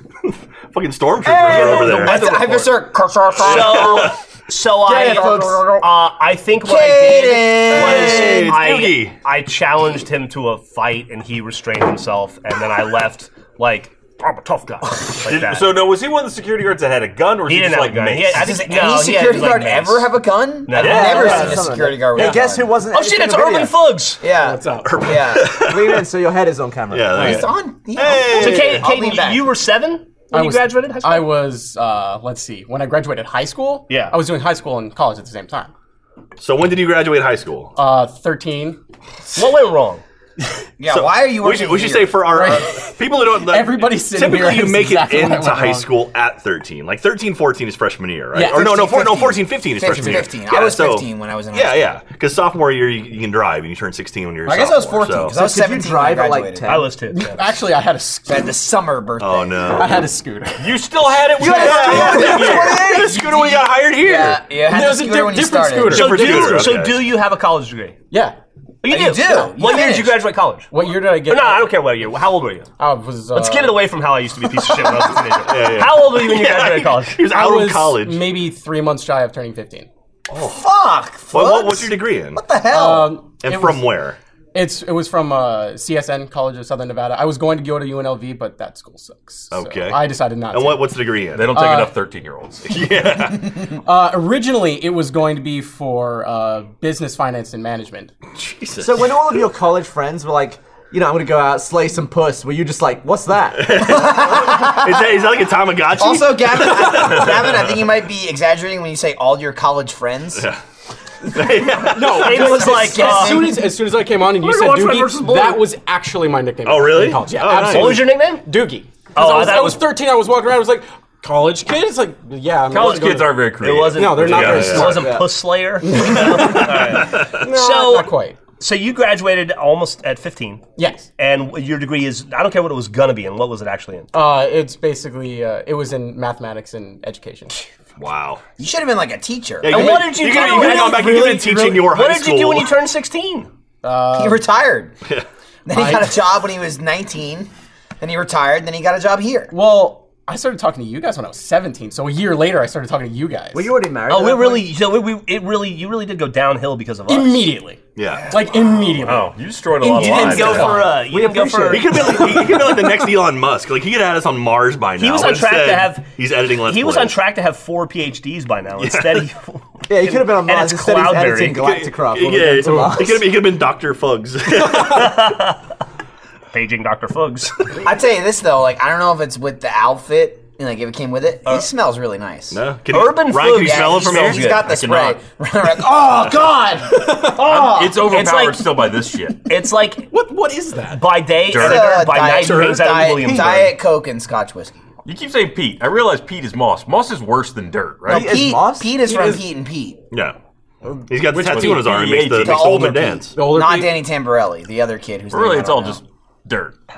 fucking stormtroopers are over there. I'm just sir. So, so I, Get it, folks. uh, I think what Get it. I did Doogie. was I, I challenged him to a fight, and he restrained himself, and then I left like I'm a tough guy, like Did- that. so no, was he one of the security guards that had a gun, or was He he, didn't just like have a gun. He mace? had- I Does think- any no, he had, security like, guard mace. ever have a gun? No. I've Yeah, never yeah, seen a something. security guard with Hey, a guess gun. who wasn't Oh, shit, editing it's the Urban video? Thugs. Yeah. What's up? Yeah. Lean in so your head is on camera. Oh, He's on. Yeah. So, Kate, I'll lean Kate back. you, you were seven when I you was, graduated high school. I was, uh, let's see, when I graduated high school, Yeah. I was doing high school and college at the same time. So when did you graduate high school? Uh, 13. What went wrong? Yeah, why are you We should, working we should here? say for our our people who don't. Everybody's sitting Typically, here you is make exactly it what I into went high wrong. school at 13. Like 13, 14 is freshman year, right? Yeah, or no, no, 15, four, no, 14, 15 is 15, freshman year. 15. I was 15 when I was in high Yeah, school. yeah. Because sophomore year you, you can drive, and you turn 16 when you're. a I guess I was sophomore, 14 because so- I was 17 when I graduated. I was too. Actually, I had a scooter. I had the summer birthday. Oh no! I had a scooter. You still had it. You had a scooter. when you got here. scooter when you got hired here. Yeah, yeah, I had There's the a scooter di- when you different started. scooter. So, Different do, scooter, so okay. do you have a college degree? Yeah. You do. You do. Yeah. You What year did finished. you graduate college? What year did I get? No, I don't care what year. How old were you? I was. Uh, Let's get it away from how I used to be a piece of shit when I was a teenager. Yeah, yeah. How old were you when you Yeah, graduated college? He was I out was of college. maybe three months shy of turning 15. Fuck. Well, what? what, what's your degree in? What the hell? Um, and it from was- where? It's it was from uh, CSN College of Southern Nevada. I was going to go to UNLV, but that school sucks. so Okay. I decided not And to. what, what's the degree in? They don't take enough 13 year olds. yeah. Uh, originally, it was going to be for uh, business, finance, and management. Jesus. So when all of your college friends were like, you know, I'm gonna go out slay some puss, were you just like, what's that? is, that, is that like a Tamagotchi? also, Gavin, I, Gavin, I think you might be exaggerating when you say all your college friends. No, It was like, as uh, soon as as soon as I came on and you We're said watching Red versus Doogie, Blue. that was actually my nickname. Oh, really? in college. Yeah, Oh, nice. absolutely. what was your nickname? Doogie. Oh, Oh, I I was, thought I it was was- 13. I was walking around. I was like, college kid. It's like, yeah. I'm College going kids to- aren't very creative. wasn't- No, they're not Yeah, very yeah. It smart. wasn't Puss Slayer. No, So- not quite. so you graduated almost at 15. Yes. And your degree is, I don't care what it was going to be and what was it actually in? Uh, it's basically uh, it was in mathematics and education. Wow. You should have been like a teacher. And what did you you do? You could have gone back and you could have been teaching your high what did school. you do when you turned 16? he retired. Then he I- got a job when he was 19. Then he retired. Then he got a job here. Well, I started talking to you guys when I was 17. So a year later, I started talking to you guys. were you already married? Oh, we really, so we, we, it really, you really did go downhill because of us. immediately, Yeah. like immediately. Oh, you destroyed a lot You of didn't lives. go yeah. for, uh, you didn't go for, He could have been, like, he, he could been like the next Elon Musk. Like he could have had us on Mars by now. he was but on track to instead, have, He's editing. Let's he was Plays. on track to have four PhDs by now. Instead, he, Yeah, you could have been on And Mars it's instead he's Cloudberry. editing Galacticraft. Yeah, when we go to Mars. he could have he could have been Doctor Fugs. paging Dr. Fugs. I tell you this though, like I don't know if it's with the outfit, and like if it came with it, he smells really nice. no, can Urban you, Ryan, can Fugs. you Yeah, smell he it from smells- here? He's got the I spray. cannot. oh God! It's overpowered like- still by this shit. It's like What what is that? by day, Dirt. editor, Uh, by night, he hangs out in diet, Williamsburg. diet Coke and Scotch whiskey. You keep saying Pete. I realize Pete is moss. Moss is worse than dirt, right? is Pete, Moss? Pete is He from is- Pete and Pete. Yeah, he's got the Which tattoo on one? his arm. He makes the, The makes the old older man Pete. dance. The older Not Pete- Danny Tamborelli, the other kid who's really, it's all just dirt.